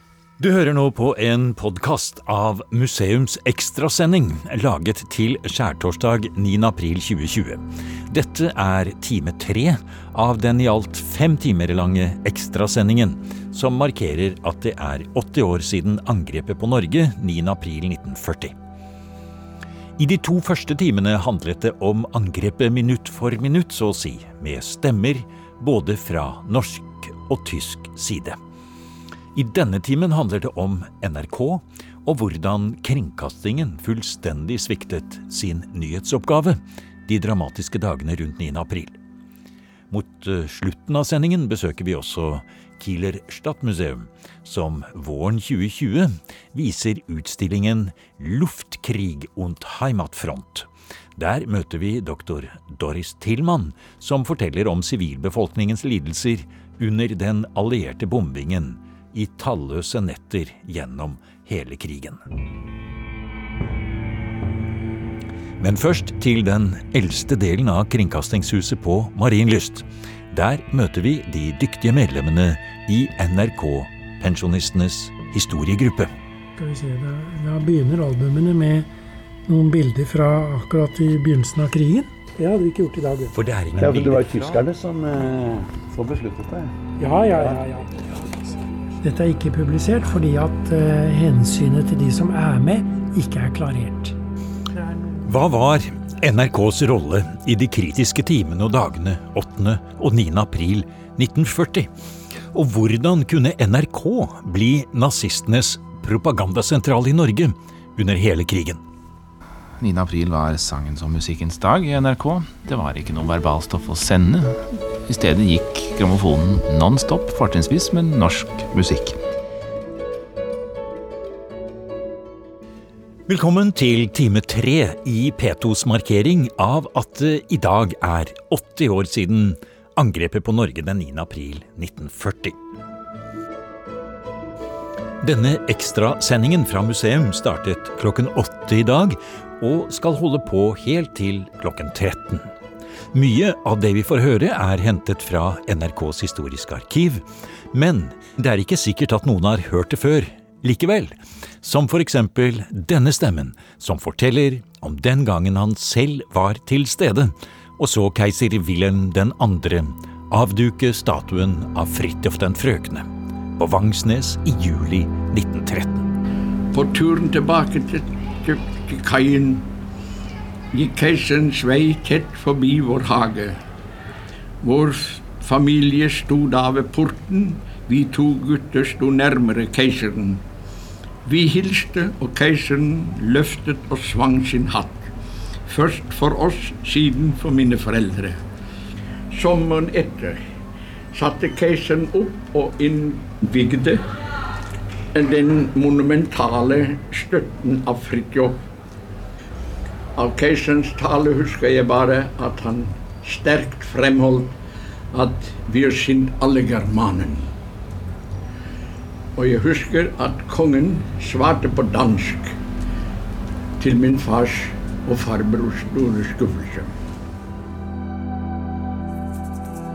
Du hører nå på en podkast av Museums ekstrasending, laget til skjærtorsdag 9.4.2020. Dette er time tre av den i alt fem timer lange ekstrasendingen, som markerer at det er 80 år siden angrepet på Norge 9.4.1940. I de to første timene handlet det om angrepet minutt for minutt, så å si, med stemmer både fra norsk og tysk side. I denne timen handler det om NRK og hvordan kringkastingen fullstendig sviktet sin nyhetsoppgave de dramatiske dagene rundt 9. april. Mot eh, slutten av sendingen besøker vi også Kieler Stadtmuseum, som våren 2020 viser utstillingen Luftkrig und Heimatfront. Der møter vi doktor Doris Tillmann, som forteller om sivilbefolkningens lidelser under den allierte bombingen i talløse netter gjennom hele krigen. Men først til den eldste delen av Kringkastingshuset på Marienlyst. Der møter vi de dyktige medlemmene i NRK Pensjonistenes historiegruppe. Skal vi se, da, da begynner albumene med noen bilder fra akkurat i begynnelsen av krigen. Det hadde vi ikke gjort i dag. For det er ingen Ja, for det var tyskerne som eh, så besluttet det. Ja, ja, ja, ja. Dette er ikke publisert fordi at eh, hensynet til de som er med, ikke er klarert. Er Hva var NRKs rolle i de kritiske timene og dagene 8. og 9. april 1940? Og hvordan kunne NRK bli nazistenes propagandasentral i Norge under hele krigen? 9. april var sangens og musikkens dag i NRK. Det var ikke noe verbalstoff å sende. I stedet gikk grammofonen non-stop, fortrinnsvis med norsk musikk. Velkommen til time tre i P2s markering av at det i dag er 80 år siden angrepet på Norge den 9. april 1940. Denne ekstrasendingen fra museum startet klokken åtte i dag og skal holde på helt til klokken 13. Mye av det vi får høre er hentet fra NRKs historiske arkiv, men det er ikke sikkert at noen har hørt det før likevel. Som for eksempel denne stemmen, som forteller om den gangen han selv var til stede, og så keiser Wilhelm 2. avduke statuen av Fridtjof den frøkne på Vangsnes i juli 1913. På turen tilbake til, til, kaien gikk keiserens vei tett forbi vår hage. Vår familie sto da ved porten, vi to gutter sto nærmere keiseren. Vi hilste, og keiseren løftet og svang sin hatt. Først for oss, siden for mine foreldre. Sommeren etter satte keiseren opp og innvigde den monumentale støtten av Fridtjof. Av keiserens tale husker jeg bare at han sterkt fremholdt at vi sind alle germanen. Og jeg husker at kongen svarte på dansk til min fars og farbrors store skuffelse.